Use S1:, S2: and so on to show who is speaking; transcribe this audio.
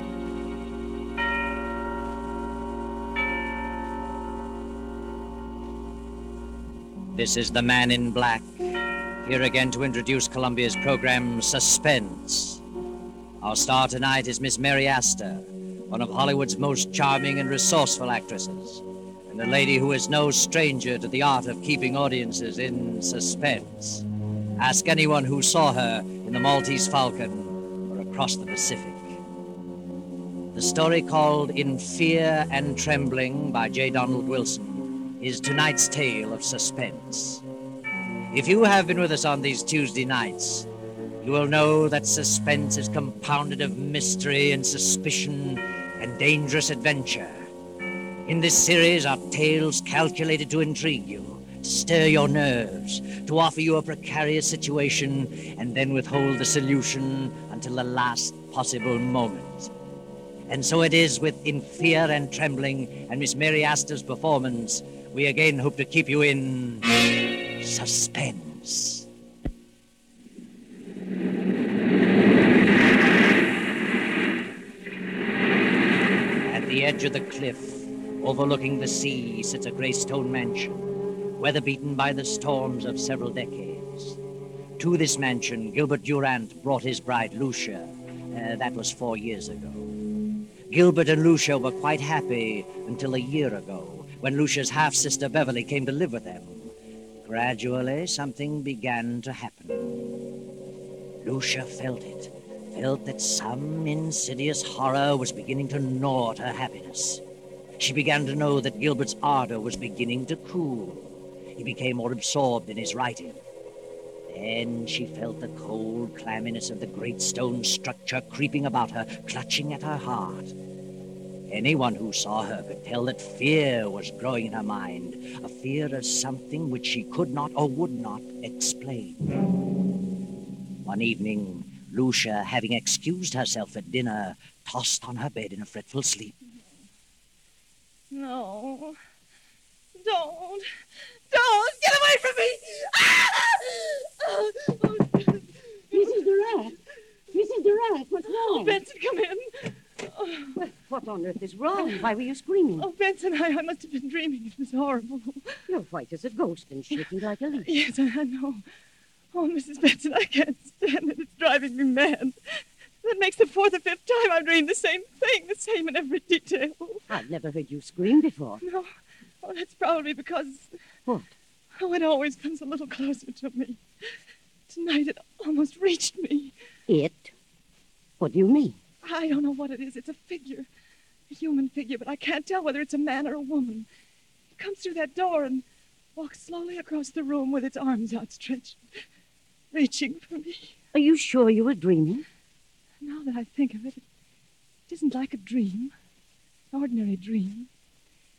S1: This is the man in black, here again to introduce Columbia's program Suspense. Our star tonight is Miss Mary Astor, one of Hollywood's most charming and resourceful actresses, and a lady who is no stranger to the art of keeping audiences in suspense. Ask anyone who saw her in the Maltese Falcon or across the Pacific. The story called In Fear and Trembling by J. Donald Wilson is tonight's tale of suspense. If you have been with us on these Tuesday nights, you will know that suspense is compounded of mystery and suspicion and dangerous adventure. In this series are tales calculated to intrigue you, to stir your nerves, to offer you a precarious situation, and then withhold the solution until the last possible moment. And so it is with In Fear and Trembling and Miss Mary Astor's performance we again hope to keep you in suspense. At the edge of the cliff, overlooking the sea, sits a gray stone mansion, weather beaten by the storms of several decades. To this mansion, Gilbert Durant brought his bride, Lucia. Uh, that was four years ago. Gilbert and Lucia were quite happy until a year ago when Lucia's half sister Beverly came to live with them. Gradually, something began to happen. Lucia felt it, felt that some insidious horror was beginning to gnaw at her happiness. She began to know that Gilbert's ardor was beginning to cool. He became more absorbed in his writing. Then she felt the cold clamminess of the great stone structure creeping about her, clutching at her heart. Anyone who saw her could tell that fear was growing in her mind, a fear of something which she could not or would not explain. One evening, Lucia, having excused herself at dinner, tossed on her bed in a fretful sleep.
S2: No. Don't. Don't. Get away from me. Ah! Oh, oh,
S3: Mrs. Durant. Mrs. Durant, what's
S2: oh,
S3: wrong?
S2: Benson, come in. Oh,
S3: what on earth is wrong? Why were you screaming?
S2: oh, Benson, I, I must have been dreaming. It was horrible.
S3: You're white as a ghost and shaking like a leaf.
S2: Yes, I, I know. Oh, Mrs. Benson, I can't stand it. It's driving me mad. That makes the fourth or fifth time I've dreamed the same thing, the same in every detail.
S3: I've never heard you scream before.
S2: No. Oh, that's probably because
S3: What?
S2: oh, it always comes a little closer to me. Tonight it almost reached me.
S3: It? What do you mean?
S2: I don't know what it is. It's a figure, a human figure, but I can't tell whether it's a man or a woman. It comes through that door and walks slowly across the room with its arms outstretched, reaching for me.
S3: Are you sure you were dreaming?
S2: Now that I think of it, it isn't like a dream, an ordinary dream.